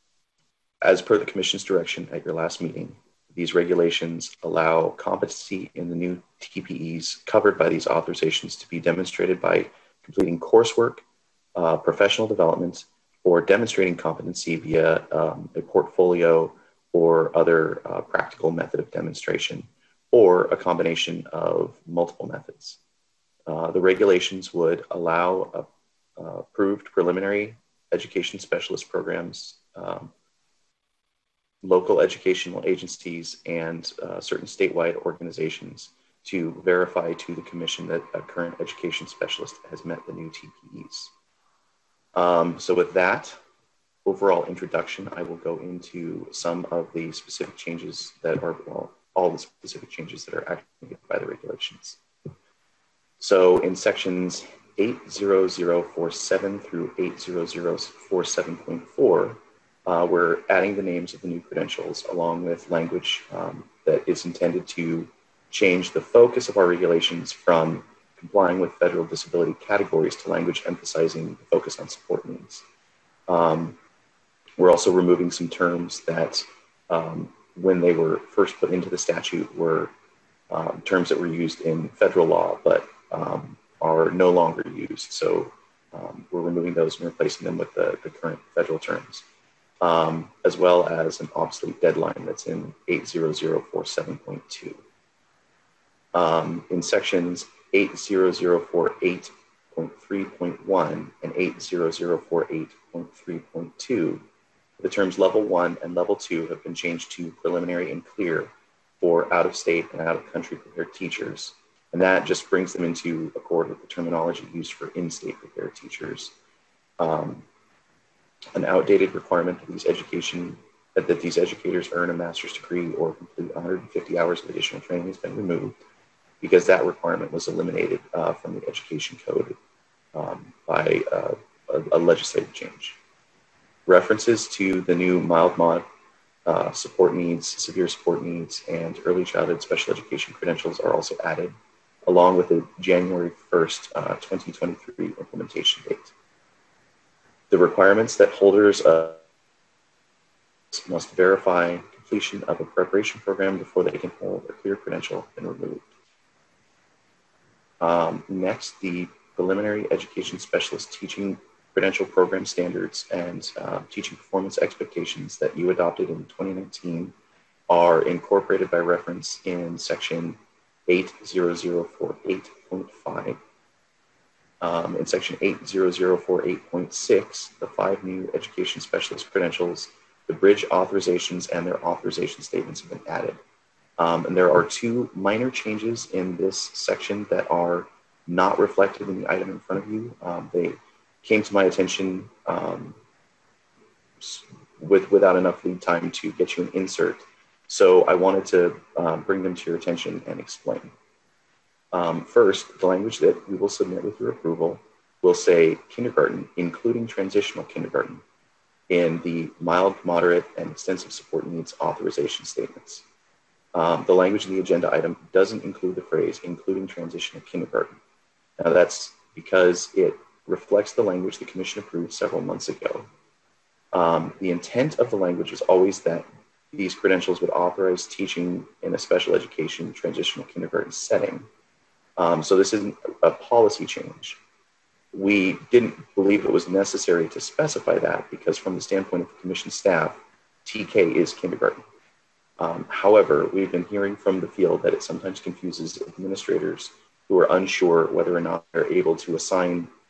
as per the Commission's direction at your last meeting, these regulations allow competency in the new TPEs covered by these authorizations to be demonstrated by completing coursework, uh, professional development, or demonstrating competency via um, a portfolio or other uh, practical method of demonstration, or a combination of multiple methods. Uh, the regulations would allow approved preliminary education specialist programs, um, local educational agencies, and uh, certain statewide organizations to verify to the commission that a current education specialist has met the new TPEs. Um, so with that, overall introduction, I will go into some of the specific changes that are, well, all the specific changes that are acted by the regulations. So in sections 80047 through 80047.4, uh, we're adding the names of the new credentials along with language um, that is intended to change the focus of our regulations from complying with federal disability categories to language emphasizing the focus on support needs. Um, we're also removing some terms that, um, when they were first put into the statute, were um, terms that were used in federal law, but um, are no longer used. So um, we're removing those and replacing them with the, the current federal terms, um, as well as an obsolete deadline that's in 80047.2. Um, in sections 80048.3.1 and 80048.3.2, the terms level one and level two have been changed to preliminary and clear for out of state and out of country prepared teachers. And that just brings them into accord with the terminology used for in state prepared teachers. Um, an outdated requirement that these education that these educators earn a master's degree or complete 150 hours of additional training has been removed because that requirement was eliminated uh, from the education code um, by uh, a, a, legislative change. References to the new mild mod uh, support needs, severe support needs, and early childhood special education credentials are also added, along with the January 1st, uh, 2023 implementation date. The requirements that holders must verify completion of a preparation program before they can hold a clear credential been removed. Um, next, the preliminary education specialist teaching credential program standards and uh, teaching performance expectations that you adopted in 2019 are incorporated by reference in section 80048.5. Um, in section 80048.6, the five new education specialist credentials, the bridge authorizations, and their authorization statements have been added. Um, and there are two minor changes in this section that are not reflected in the item in front of you. Um, they came to my attention um, with without enough lead time to get you an insert. So I wanted to um, bring them to your attention and explain. Um, first, the language that we will submit with your approval will say kindergarten, including transitional kindergarten, in the mild, moderate, and extensive support needs authorization statements. Um, the language in the agenda item doesn't include the phrase including transitional kindergarten. Now that's because it reflects the language the commission approved several months ago. Um, the intent of the language is always that these credentials would authorize teaching in a special education transitional kindergarten setting. Um, so this isn't a policy change. We didn't believe it was necessary to specify that because from the standpoint of the commission staff, TK is kindergarten. Um, however, we've been hearing from the field that it sometimes confuses administrators who are unsure whether or not they're able to assign